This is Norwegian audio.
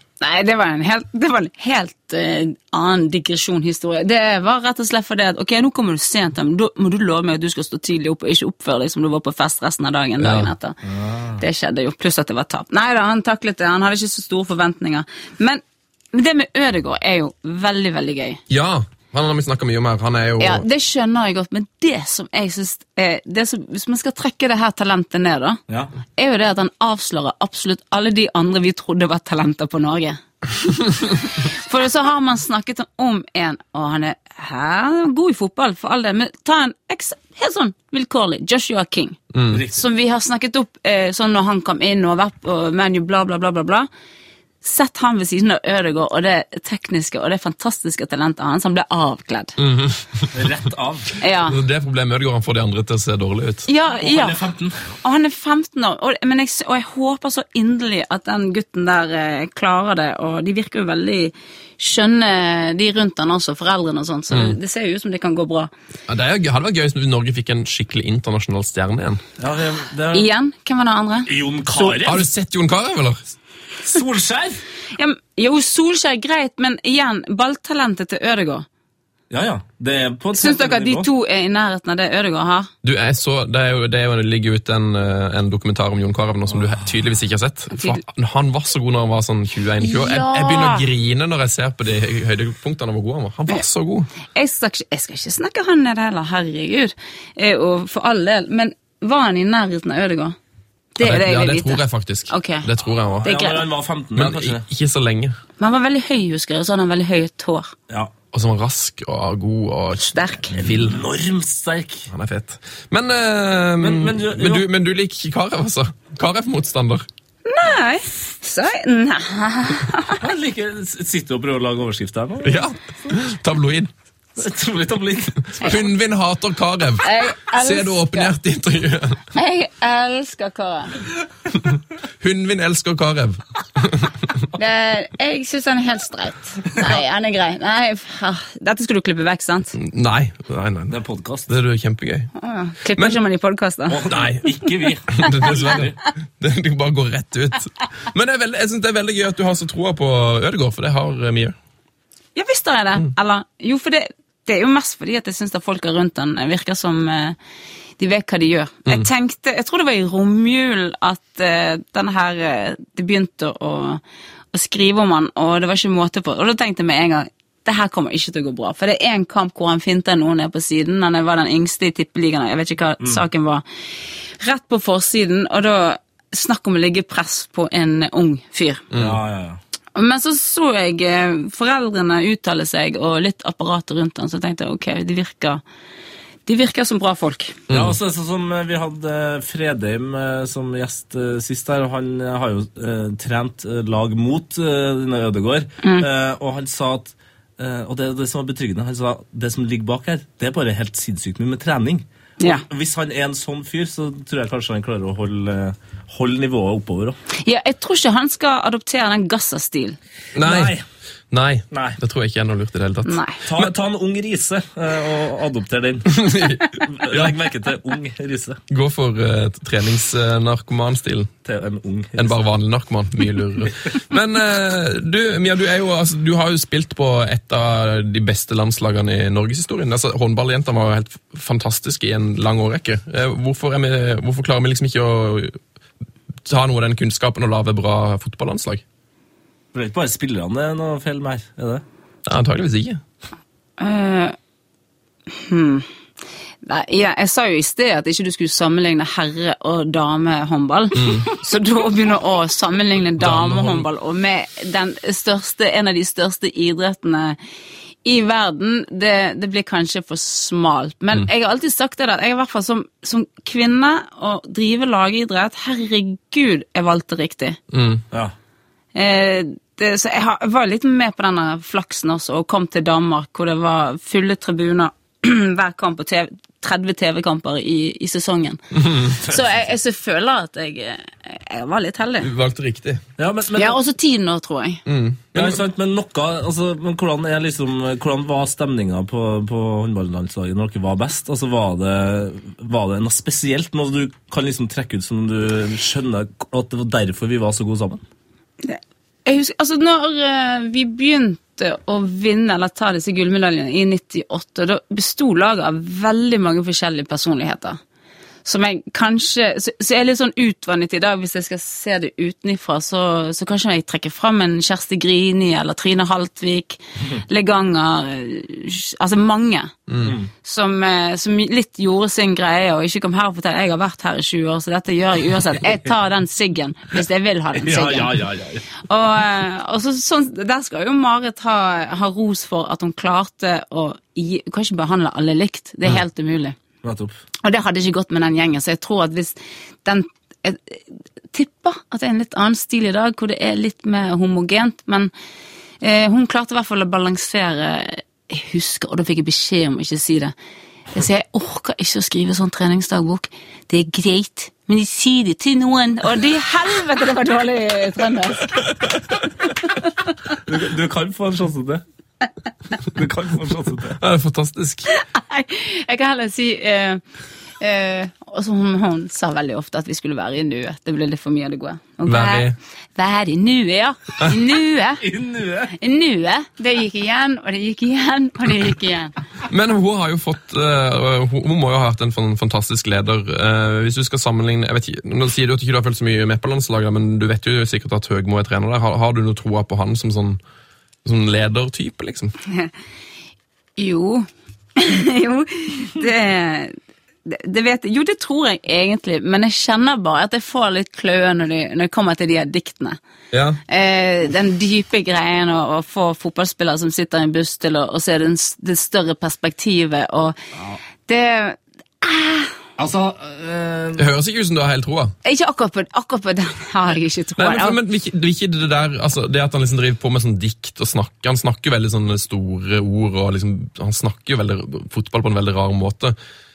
Nei, det var en helt, det var en helt eh, annen digresjonhistorie. Det var rett og slett fordi at ok, nå kommer du sent hjem, da må du love meg at du skal stå tidlig opp og ikke oppføre deg som du var på fest resten av dagen dagen etter. Det skjedde jo, pluss at det var tap. Nei da, han taklet det, han hadde ikke så store forventninger. Men men det med Ødegård er jo veldig, veldig gøy. Ja! Han har vi snakka mye om her. Han er jo Ja, Det skjønner jeg godt, men det som jeg synes, eh, det som, hvis man skal trekke det her talentet ned, da, Ja. er jo det at han avslører absolutt alle de andre vi trodde var talenter på Norge. for så har man snakket om en, og han er hæ, god i fotball, for all del, men ta en eks- helt sånn vilkårlig Joshua King, Riktig. som vi har snakket opp eh, sånn når han kom inn og har vært på menu, bla, bla, bla, bla, bla. Sett han ved siden av Ødegaard og det tekniske og det fantastiske talentet hans. Han ble avkledd. Mm. Rett av. Ja. Det er problemet med Ødegaard, han får de andre til å se dårlig ut. Ja, ja. Han er 15. Og han er 15 år, og, men jeg, s- og jeg håper så inderlig at den gutten der eh, klarer det, og de virker jo veldig skjønne, de rundt han også, foreldrene og sånn, så det, det ser jo ut som det kan gå bra. Ja, det er, jo- hadde vært gøy hvis Norge fikk en skikkelig internasjonal stjerne igjen. Ja, det, det er Igjen, hvem var den andre? Jon Har Carew. du sett Jon Carew, eller? Solskjær! Ja, men- jo, Solskjær greit, men igjen, balltalentet til Ødegård. Ja, ja. Det er på et Syns helt dere annet at de nivå. to er i nærheten av det Ødegård har? Du, jeg så, det, er jo, det, er jo, det ligger ute en, eh, en dokumentar om Jon Carew nå som du he- tydeligvis ikke har sett. For han- han var så god når han var sånn 21-20 år. Jeg, jeg begynner å grine når jeg ser på de høy- høydepunktene hvor god han var. Han var så god. Jeg skal, ikke- jeg skal ikke snakke han ned heller, herregud, eh, og for all del, men var han i nærheten av Ødegård? Det er det ja, jeg vil det tror vite. jeg faktisk. Ok. Det tror jeg også. Det- Ja, men han var 15, da, Men kanskje. i- ikke så lenge. Men han var veldig høy, husker jeg, og så hadde han veldig høyt hår. Ja. Og så var han rask og god og Sterk. vill. Enormt sterk. Han er fet. Men, eh, Men- men, men du, du- men du liker ikke Carew, altså? Carew-motstander. Nei. Så, nei. Jeg liker, sitter og prøver å lage overskrift her nå. Ja. Tabloid. Utrolig tabloid. Hundvin hater Carew. Jeg Se det elsker, åpenhjertige intervjuet. jeg elsker Kåre. Hundvin elsker Carew. Det- Jeg syns han er helt streit. Nei, han er grei. Nei, f- ah, dette skulle du klippe vekk, sant? Nei, nei, nei. Det er podkast. Det er jo kjempegøy. Ah, Klipper Men- ikke man i podkaster? Nei. Ikke vi. Det- Dessverre. Det, det bare går rett ut. Men det er veldig, jeg synes det er veldig gøy at du har så troa på Ødegaard, for det har eh, mye. Ja visst har jeg det. Eller jo, for det, det er jo mest fordi at jeg syns at folka rundt han virker som eh, de vet hva de gjør. Jeg tenkte, jeg tror det var i romjulen at eh, den her eh, Det begynte å, å skrive om han, og det var ikke måte på. Og da tenkte jeg med en gang det her kommer ikke til å gå bra. For det er en kamp hvor han finter noen ned på siden. Han var den yngste i tippeligaen, og jeg vet ikke hva saken var. Rett på forsiden, og da Snakk om å ligge press på en ung fyr. Ja, ja, ja. Men så så jeg eh, foreldrene uttale seg, og litt apparatet rundt han, så tenkte jeg ok, de virker, de virker som bra folk. Ja, og så er det sånn som eh, Vi hadde eh, Fredheim eh, som gjest eh, sist her, og han eh, har jo eh, trent eh, lag mot eh, denne Ødegård. Mm. Eh, og han sa at eh, Og det, er det som var betryggende, han sa det som ligger bak her, det er bare helt sinnssykt mye med trening. Ja. Hvis han er en sånn fyr, så tror jeg kanskje han klarer å holde, eh, holde nivået oppover òg. ja, jeg tror ikke han skal adoptere den Gaza-stilen. Nei. Nei. Nei. Nei. Det tror jeg ikke er noe lurt i det hele tatt. Nei. Ta, ta en ung rise eh, og adopter den. Legg merke til ung rise. Gå for uh, treningsnarkomanstilen. Til en ung rise. enn bare vanlig narkoman. Mye lurere. Men eh, du, Mia, du, er jo, altså, du har jo spilt på et av de beste landslagene i norgeshistorien. Altså, Håndballjentene var jo helt fantastiske i en lang årrekke. Eh, hvorfor, er vi, hvorfor klarer vi liksom ikke å ta noe av den kunnskapen og lage bra fotballandslag? Det er ikke bare spillerne det er noe feil med her. er det? Ja, antageligvis ikke. Eh, hmm. Nei, ja, jeg sa jo i sted at ikke du skulle sammenligne herre- og damehåndball. Så da begynner å sammenligne damehåndball og med den største, en av de største idrettene i verden, det, det blir kanskje for smalt. Men jeg har alltid sagt det at jeg i hvert fall som, som kvinne å drive lagidrett Herregud, jeg valgte riktig. Ja. Eh, det, så jeg har, var litt med på denne flaksen også, og kom til Danmark, hvor det var fulle tribuner hver kamp og TV, 30 TV-kamper i, i sesongen. så jeg, jeg så føler at jeg, eh, jeg var litt heldig. Du valgte riktig. Ja, men, men, Ja, også tiden nå, tror jeg. ja, ikke sant? men, noe, altså, men hvordan, er liksom, hvordan var stemninga på, på håndballandslaget når dere var best? Altså, var, det, var det noe spesielt? Noe du kan liksom trekke ut som du skjønner at det var derfor vi var så gode sammen? Jeg husker, altså når eh, vi begynte å vinne eller ta disse gullmedaljene i 98, da besto laget av veldig mange forskjellige personligheter. Som jeg kanskje, så, så jeg er litt sånn utvannet i dag, hvis jeg skal se det utenifra, så, så kanskje jeg trekker fram en Kjersti Grini eller Trine Haltvik, Leganger, eh, altså mange. Mm. Som, eh, som litt gjorde sin greie og ikke kom her og fortalte, jeg har vært her i 20 år, så dette gjør jeg uansett. Jeg tar den siggen hvis jeg vil ha den siggen. ja, ja. Og, eh, og så, sånn, der skal jo Marit ha, ha ros for at hun klarte å gi, Hun kan ikke behandle alle likt. Det er helt umulig. Nettopp. Og det hadde ikke gått med den gjengen, så jeg tror at hvis den Jeg tipper at det er en litt annen stil i dag, hvor det er litt mer homogent, men eh, hun klarte i hvert fall å balansere Jeg husker, og da fikk jeg beskjed om å ikke si det. Jeg sier jeg orker ikke å skrive sånn treningsdagbok. Det er greit, men de sier det til noen, og det er helvete, det var dårlig altså. trøndersk. Du, du kan få en sjanse til. Du kan få en sjanse til. Ja, det er fantastisk. Nei, jeg kan heller si eh, eh, og så hun, hun sa veldig ofte at vi skulle være i nuet. Det ble litt for mye av det gode. Og Være i- Være i nuet, ja. I nuet. I nuet. I nuet. Det gikk igjen, og det gikk igjen, og det gikk igjen. Men hun har jo fått eh, hun, hun må jo ha vært en fan- fantastisk leder. Eh, hvis du skal sammenligne jeg vet ikke, Nå sier du at du ikke har følt så mye med på landslaget, men du vet jo sikkert at Høgmo er trener der. Har, har du noe troa på han som sånn, sånn ledertype, liksom? Jo. jo, det, det, det vet jeg. Jo, det tror jeg egentlig, men jeg kjenner bare at jeg får litt kløe når det, når det kommer til de her diktene. Ja. Eh, den dype greien å, å få fotballspillere som sitter i en buss til å, å se den, s- det større perspektivet og det Altså eh, Det høres ikke ut som du har helt troa. Ikke akkurat på, akkurat på den har jeg ikke Nei, men, troa. men, vil ikke- vil ikke det der altså, Det at han liksom driver på med sånn dikt og snakker Han snakker veldig sånne store ord, og liksom, han snakker jo veldig fotball på en veldig rar måte.